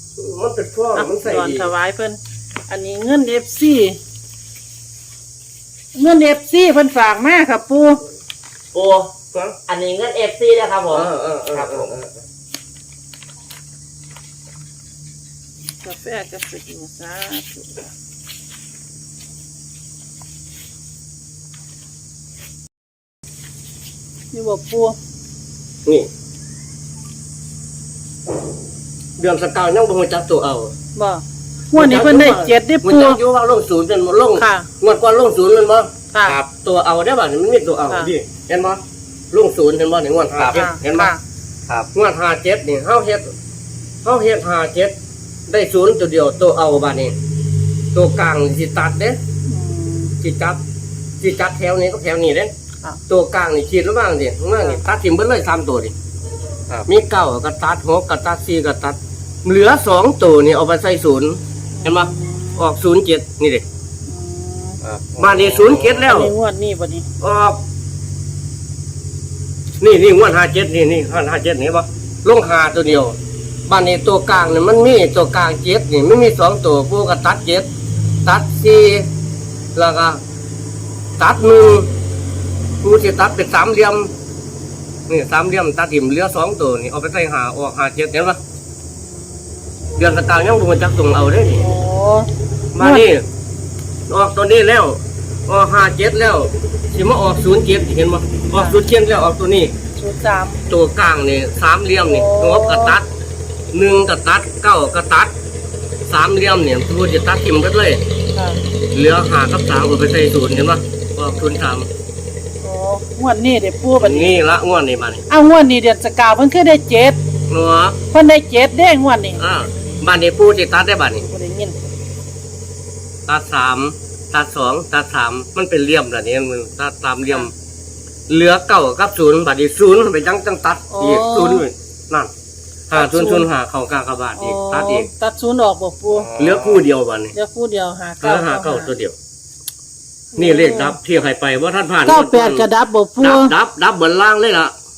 มันเป็นฟองอะมันใส่ก่อนดีถวายเพิ่นอันนี้เงิน FC เงิน FC เพิ่นฝากมาครับปูปูอันนี้เงินเอฟซีนะครับผมเออเออเออครับผม เออ กาแฟกาแฟกินสาธุนี่บอกปูนี่ เดือนสกาวยังบ่รู้จักตัวเอาบ่หัวนี้เพิ่นได้เจ็ดได้มันปู จักอยู่ว่าลงศูนย์เป็นบ่ลงค่ะ งวดก่อนลงศูนย์แมันบ่ค่ะครับตัวเอาได้บ่นี่มันมีตัวเอาค่ะ ดิเห็นบ่ลงศูนย์เห็นบ่นี่งวดครับห้าเจ็ดเห็นบ่ค่ะ ครับ งวดห้าเจ็ดนี่เฮาเฮ็ดเฮาเฮ็ดห้าเจ็ด ได้ศูนย์ตัวเดียวตัวเอาบัดนี้ ตัวกลางนี่สิตัดเด้อืมสิจับสิจับแถวนี้ก็แถวนี้เด้ค่ะตัวกลางนี่ขีดระหว่างดิระหว่างนี่ตัดทิ่มเบิดเลยสามตัวดิครับมีเก้าก็ตัดหกก็ตัดสี่ก็ตัด เหลือสองตัวนี่เอาไปใส่ศูนย์เห็นปะออกศูนย์เจ็ดนี่เด็กครับมานี่ศูนย์เจ็ดแล้วอันนี้งวดนี้บ่นี้ออกนี่นี่งวดห้าเจ็ดนี่นี่ห้าห้าเจ็ดนี่ปะลงหาตัวเดียว บ้านนี้ตัวกลางเนี่ยมันมีตัวกลางเจ็ดนี่ไม่มีสองตัวพวกก็ตัดเจ็ดตัดสี่แล้วก็ตัดหนึ่งกูจะตัดเป็นสามเหลี่ยมนี่สามเหลี่ยมตัดถิ่มเหลือสองตัวนี่เอาไปใส่หาออกหาเจ็ดเห็นปะเดือนสกาวยังบ่มาจักตรงเอาได้นี่โอ้มานี่ออกตัวนี้แล้วออกห้าเจ็ดแล้วสิมาออกศูนย์เจ็ดเห็นมั้ออกศูนย์เจ็ดแล้วออกตัวนี้ชุดสามตัวกลางนี่สามเหลี่ยมนี่โอ้งบกระตัด หนึ่งกระตัดเก้ากระตัดสามเหลี่ยมเนี่ยตัวจะตัดทิมกันเลยค่ะเหลือหากับสามเอาไปใส่ศูนย์เห็นปะออกศูนย์สามโอ้งวดนี้เดี๋ยวปูบัดนี้นี่ละงวดนี่มานี่อ้าวงวดนี้เดือนสกาวเพิ่นคือได้เจ็ดเนาะเพิ่นได้เจ็ดเด้งวดนี้อ่าบ้านนี้ปูจะตัดได้บ้านนี้ บ่ได้ยินตัดสามตัดสองตัดสามมันเป็นเหลี่ยมแบบนี้มันตัดตามเหลี่ยม เหลือเก้ากับศูนย์บาทอีกศูนย์ไปจังจังตัดอีกศูนย์อีกนั่น หาศูนย์ศูนย์หาเข้ากากบาทอีกตัดอีกตัดศูนย์ออกบ่ปูเหลือคู่เดียวบัดนี้เดี๋ยวคู่เดียวหาเหลืเก้าอหาเก้าตัวเดียว นี่เลขดับที่ใครไปว่าท่านผ่านเก้าแปดกระดับบ่ปูดับดับดับเบิดล่างเลยล่ะ